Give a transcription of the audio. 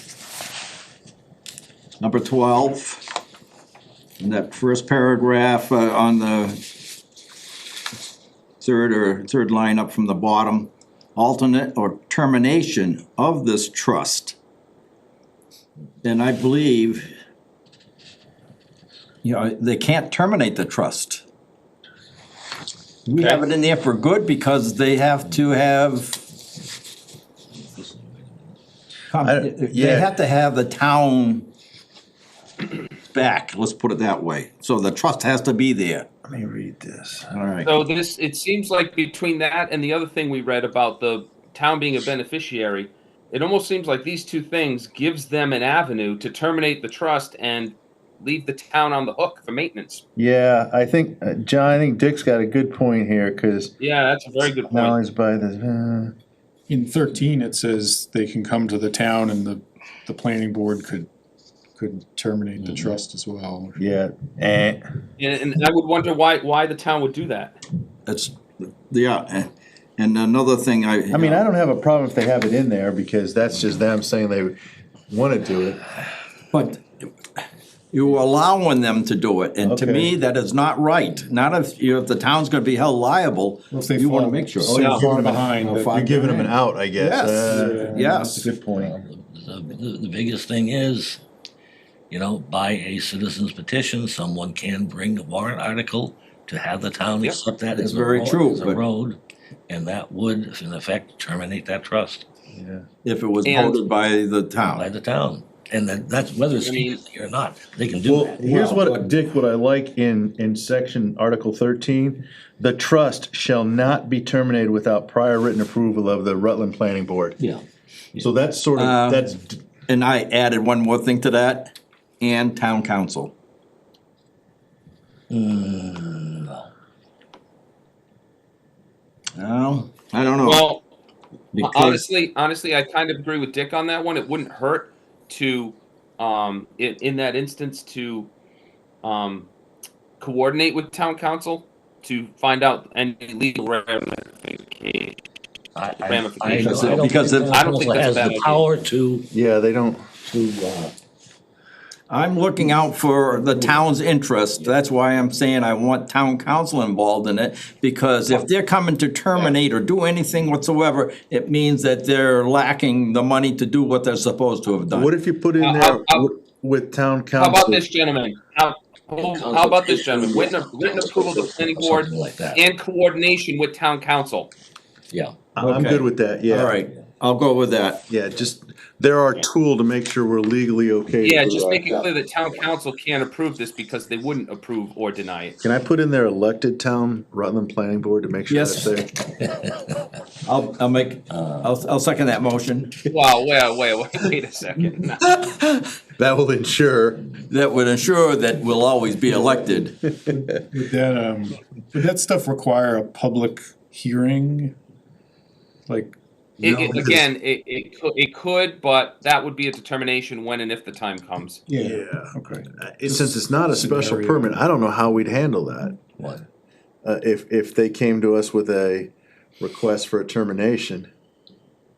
Number twelve, in that first paragraph uh, on the third or third line up from the bottom, alternate or termination of this trust. And I believe, you know, they can't terminate the trust. We have it in there for good because they have to have. They yeah. have to have the town back, let's put it that way. So the trust has to be there. Let me read this. All right. So this, it seems like between that and the other thing we read about the town being a beneficiary, it almost seems like these two things gives them an avenue to terminate the trust and leave the town on the hook for maintenance. Yeah, I think, uh, John, I think Dick's got a good point here, because Yeah, that's a very good point. knowledge by the, uh, In thirteen, it says they can come to the town and the, the planning board could, could terminate Mm-hmm. the trust as well. yeah, eh, And, and I would wonder why, why the town would do that. It's, yeah, and another thing I. uh, I mean, I don't have a problem if they have it in there, because that's just them saying they wanna do it. But you are allowing them to do it, and to me, Okay. that is not right. Not if, you, if the town's gonna be held liable, If they you wanna fall make sure. so Yeah. far behind Oh, that- fuck. You're giving them an out, I guess. Yes. Uh, Yes, Good point. The, the, the biggest thing is, you know, by a citizen's petition, someone can bring a warrant article to have the town Yep. accept that It's as a very road, true, as a but- road, and that would, in effect, terminate that trust Yeah. if it was And- voted by the by town. the town. And that, that's whether it's I mean- citizenry or not, they can do Well, that. here's Well, what, but- Dick, what I like in, in section Article thirteen, the trust shall not be terminated without prior written approval of the Rutland Planning Board. Yeah. So that's sort Uh, of, that's, And I added one more thing to that, and town council. No, I don't know. Well, because- honestly, honestly, I kind of agree with Dick on that one. It wouldn't hurt to, um, in, in that instance, to, um, coordinate with town council to find out any legal ramifications. I- I- I- Ramifications. I don't Because think if- town I don't think council that's a has bad the idea. Power to, yeah, they don't, to, uh, I'm looking out for the town's interest, that's why I'm saying I want town council involved in it, because if they're coming to terminate or do anything whatsoever, it means that they're lacking the money to do what they're supposed to have what done. if you put in Uh, there how- how- wi- with town How council? about this, gentlemen? How, how about this, gentlemen? Written, written approval of the planning board Something like that, and coordination with town council. yeah. I'm Okay. good with that, yeah. All right, I'll go with that. Yeah, just, they're our tool to make sure we're legally okay. to Yeah, do just our make it job. clear that town council can't approve this because they wouldn't approve or deny it. Can I put in there elected town Rutland Planning Board to make sure Yes. that's there? I'll, I'll make, I'll, I'll second that motion. Wow, wait, wait, wait, wait a second. That will ensure, That would ensure that we'll always be elected. Would that, um, would that stuff require a public hearing? Like, It, No, it, because- again, it, it, cou- it could, but that would be a determination when and if the time comes. yeah, yeah. okay. Uh, Since it's not a special Scenario. permit, I don't know how we'd handle that. What? Uh, if, if they came to us with a request for a termination.